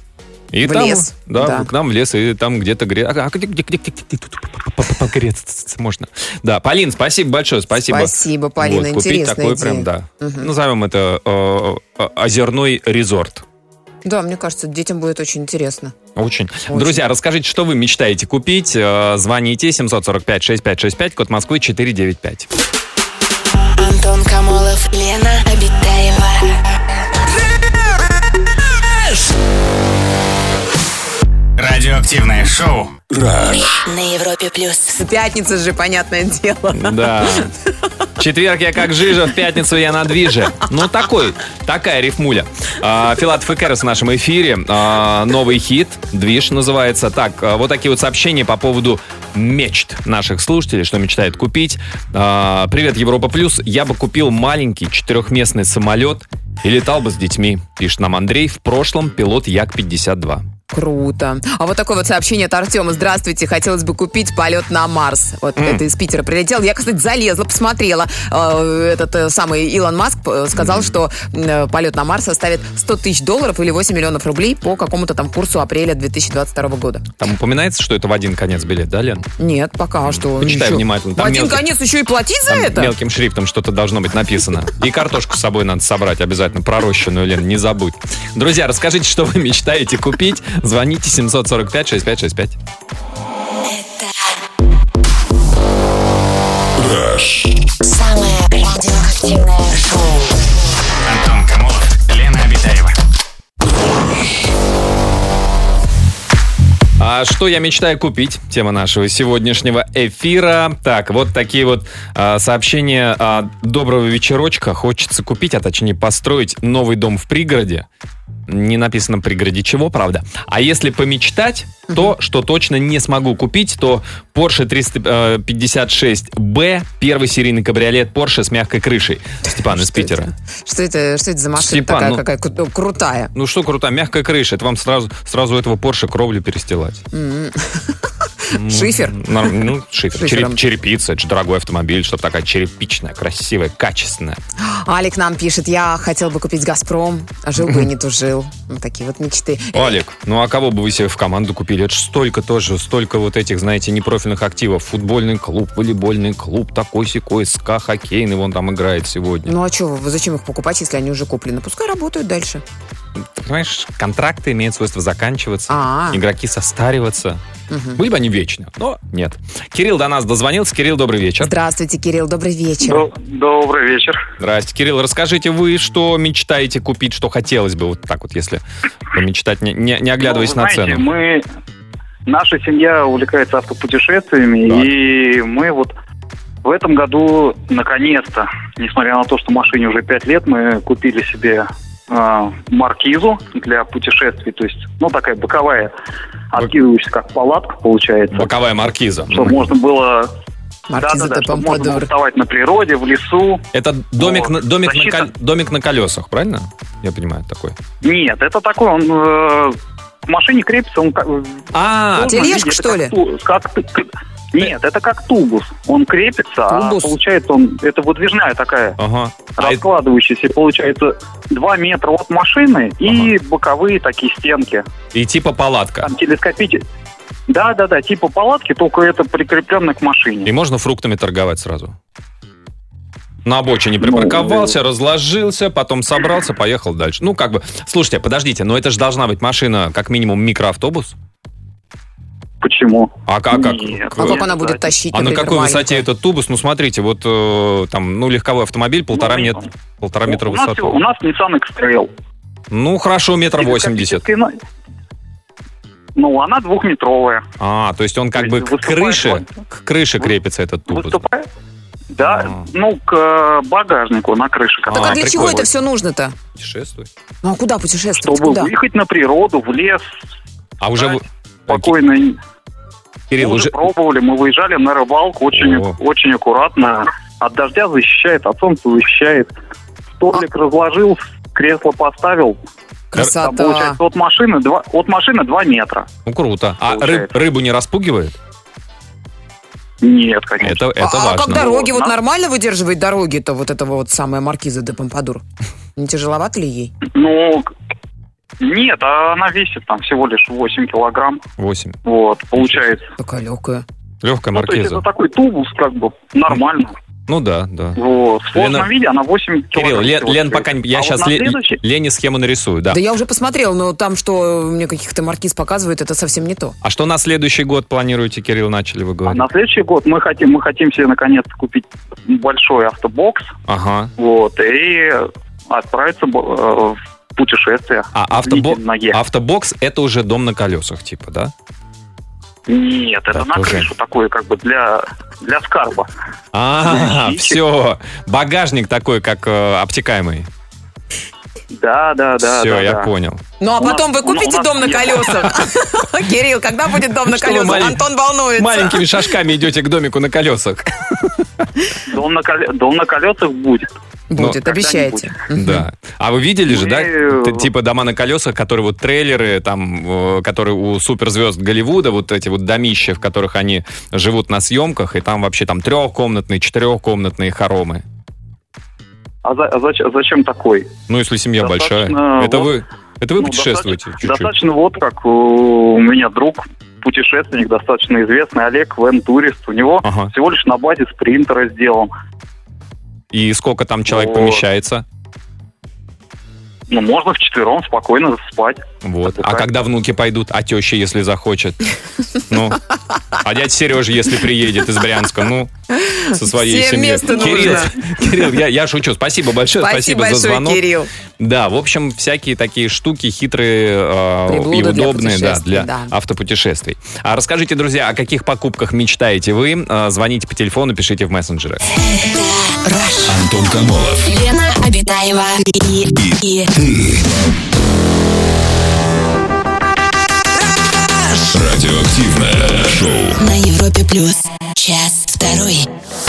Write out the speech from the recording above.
И В там, лес. Да, Да. к нам в лес, и там где-то гре... А, а где, где, где, где- где тут погреться можно. Да, Полин, спасибо большое, спасибо. Спасибо, Полина, Вот, купить интересная такой идея. прям, да. Мгм. Назовем это э, э, озерной резорт. Да, мне кажется, детям будет очень интересно. Очень. Очень. Друзья, расскажите, что вы мечтаете купить. Э, Звоните 745-6565, код Москвы 495. Антон Камолов, Лена Обитаева. Радиоактивное шоу. На Европе плюс. Пятница же, понятное дело. Да. Четверг я как жижа, в пятницу я на движе. Ну, такой, такая рифмуля. А, Филатов и Кэрос в нашем эфире. А, Новый хит, движ называется. Так, а, вот такие вот сообщения по поводу мечт наших слушателей, что мечтает купить. А, Привет, Европа Плюс. Я бы купил маленький четырехместный самолет и летал бы с детьми, пишет нам Андрей. В прошлом пилот Як-52. Круто. А вот такое вот сообщение от Артема. Здравствуйте, хотелось бы купить полет на Марс. Вот это из Питера прилетел. Я, кстати, залезла, посмотрела. Э, Этот э, самый Илон Маск э, сказал, что э, полет на Марс составит 100 тысяч долларов или 8 миллионов рублей по какому-то там курсу апреля 2022 года. Там упоминается, что это в один конец билет, да, Лен? Нет, пока что. Почитай Ещё. внимательно. В Там один мелкий- конец еще и платить за Там это? Мелким шрифтом что-то должно быть написано. И картошку с собой надо собрать обязательно, пророщенную, Лен, не забудь. Друзья, расскажите, что вы мечтаете купить. Звоните 745-6565. Самое радиоактивное шоу. Антон Камолов, Лена Обитаева. А что я мечтаю купить? Тема нашего сегодняшнего эфира. Так, вот такие вот а, сообщения. А, доброго вечерочка. Хочется купить, а точнее построить новый дом в пригороде. Не написано в пригороде чего, правда. А если помечтать, то, что точно не смогу купить, то Porsche э, 356B, первый серийный кабриолет Porsche с мягкой крышей. Степан из Что это? Питера. Что это, что это за машина Степан, такая, ну- какая кру- крутая? Ну что круто, мягкая крыша. Это вам сразу, сразу этого Порше кровлю перестилать. Ну, Шифер? норм- Ну, шифер. Шифером. Череп- черепица. Это же дорогой автомобиль, чтобы такая черепичная, красивая, качественная. Алик нам пишет, я хотел бы купить «Газпром», а жил бы и не тужил. Вот такие вот мечты. Олег, ну а кого бы вы себе в команду купили? Это ж столько тоже, столько вот этих, знаете, непрофильных активов. Футбольный клуб, волейбольный клуб, такой секой, СКА, хоккейный, вон там играет сегодня. Ну а что, зачем их покупать, если они уже куплены? Пускай работают дальше. Ты понимаешь, контракты имеют свойство заканчиваться, А. игроки состариваться. Мгм. Были бы они вечны, но нет. Кирилл до нас дозвонился. Кирилл, добрый вечер. Здравствуйте, Кирилл, добрый вечер. Добрый вечер. Здрасте, Кирилл. Расскажите, вы что мечтаете купить, что хотелось бы, вот так вот, если помечтать, не, не- не оглядываясь Ну, вы на знаете, цену? Мы, наша семья увлекается автопутешествиями, Так. и мы вот в этом году наконец-то, несмотря на то, что машине уже пять лет, мы купили себе э, маркизу для путешествий, то есть, ну, такая боковая, откидывающаяся как палатка, получается. Боковая маркиза. Чтобы можно было... Маркиза Да-да-да, де чтобы можно было Помпадур. вставать на природе, в лесу. Это домик, на- домик, на, Защита. кол- домик на колесах, правильно? Я понимаю, такой. Нет, это такой, он э, к машине крепится, он как- А, Тулус, тележка, видите, что это ли? как ту- как ты- к- Нет, это как тубус. Он крепится, Тубус? а получается он... Это выдвижная такая, ага. А это- раскладывающаяся. Получается 2 метра от машины и боковые такие стенки. и типа палатка. Там телескопите. Да-да-да, типа палатки, только это прикрепленно к И машине. можно фруктами торговать сразу. На Ну, обочине припарковался, разложился, потом собрался, поехал дальше. Ну, как бы, слушайте, подождите, но это же должна быть машина, как минимум, микроавтобус. Почему? А как? как? Нет. А как она Да. будет тащить, А на например, какой высоте маленькую? этот тубус? Ну, смотрите, вот э, там, ну, легковой автомобиль, полтора, Ну, мет- там. полтора метра у, нас, высоты. у нас Nissan X-Trail. Ну, хорошо, метр восемьдесят. Телескопическая на- Ну, она двухметровая. А, то есть он как То бы есть к выступает крыше, он. к крыше крепится этот тубус. Выступает? Да, А. ну, к э, багажнику на крыше. как А, Так а для прикольно. чего это все нужно-то? Путешествует. Ну а куда путешествовать? чтобы куда? выехать на природу, в лес, А уже... вы- спокойно. Кирилл, Мы уже... уже пробовали, мы выезжали на рыбалку очень, О. очень аккуратно. От дождя защищает, от солнца защищает. Столик разложил, кресло поставил. Там, Красота. получается, от машины, два, от машины 2 метра. Ну, круто. А Получается. рыб- рыбу не распугивает? Нет, конечно. Это, это а, а важно. как дороги? Вот Вот, на- нормально выдерживает дороги-то вот этого вот самая маркиза де Помпадур? Не тяжеловато ли ей? Ну, к- нет, а она весит там всего лишь 8 килограмм. Восемь. Вот, получается. Такая легкая. Легкая Ну, то есть это маркиза. такой тубус, как бы, нормально. Ну да, да. Вот. В сложном Лена- виде она 8 Кирилл, килограмм Лен, всего Лен весит. пока... не- Я А вот сейчас на следующий- Лене схему нарисую, да. Да я уже посмотрел, но там, что э, мне каких-то маркиз показывают, это совсем не то. А что на следующий год планируете, Кирилл, начали вы а говорить? на следующий год мы хотим, мы хотим себе наконец-то купить большой автобокс, Ага. вот, и отправиться бо- э, в путешествие. А автобо- Длительное. автобокс – это уже дом на колесах, типа, да? Нет, это Так, на уже. крышу такое, как бы для, для скарба. А, Ящичек. все. Багажник такой, как э, обтекаемый. Да, да, да. все, да, я да. понял. Ну а У нас- потом вы у нас- купите у нас дом на нет. колесах? Кирилл, когда будет дом на Что вы колесах? малень- Антон волнуется. Маленькими шажками идете к домику на колесах. Дом на, коле- дом на колесах будет. Будет, Ну, обещайте. Да. А вы видели же, да, Мы- э, т- типа дома на колесах, которые вот трейлеры, там, э, которые у суперзвезд Голливуда, вот эти вот домища, в которых они живут на съемках, и там вообще там трехкомнатные, четырехкомнатные хоромы. А, за- а зач- зачем такой? Ну, если семья Достаточно, большая. Это вот, вы, это вы Ну, путешествуете достаточно, чуть-чуть. достаточно вот как у меня друг, путешественник, достаточно известный, Олег Вен Турист. У него Ага. всего лишь на базе спринтера сделан. И сколько там человек Вот. помещается? Ну, можно вчетвером спокойно спать. Вот. Это А так. когда внуки пойдут, а теща, если захочет? Ну, а дядя Сережа, если приедет из Брянска, ну, со своей Всем семьей. место Кирилл, нужно. Кирилл, я, я шучу. Спасибо большое, спасибо, Спасибо за большое, звонок. Кирилл. Да, в общем, всякие такие штуки хитрые э, и Приблуды для удобные да, путешествий, для да. автопутешествий. А расскажите, друзья, о каких покупках мечтаете вы? Э, звоните по телефону, пишите в мессенджеры. Антон Камолов. Лена Обитаева и, и Радиоактивное шоу. на Европе плюс час второй.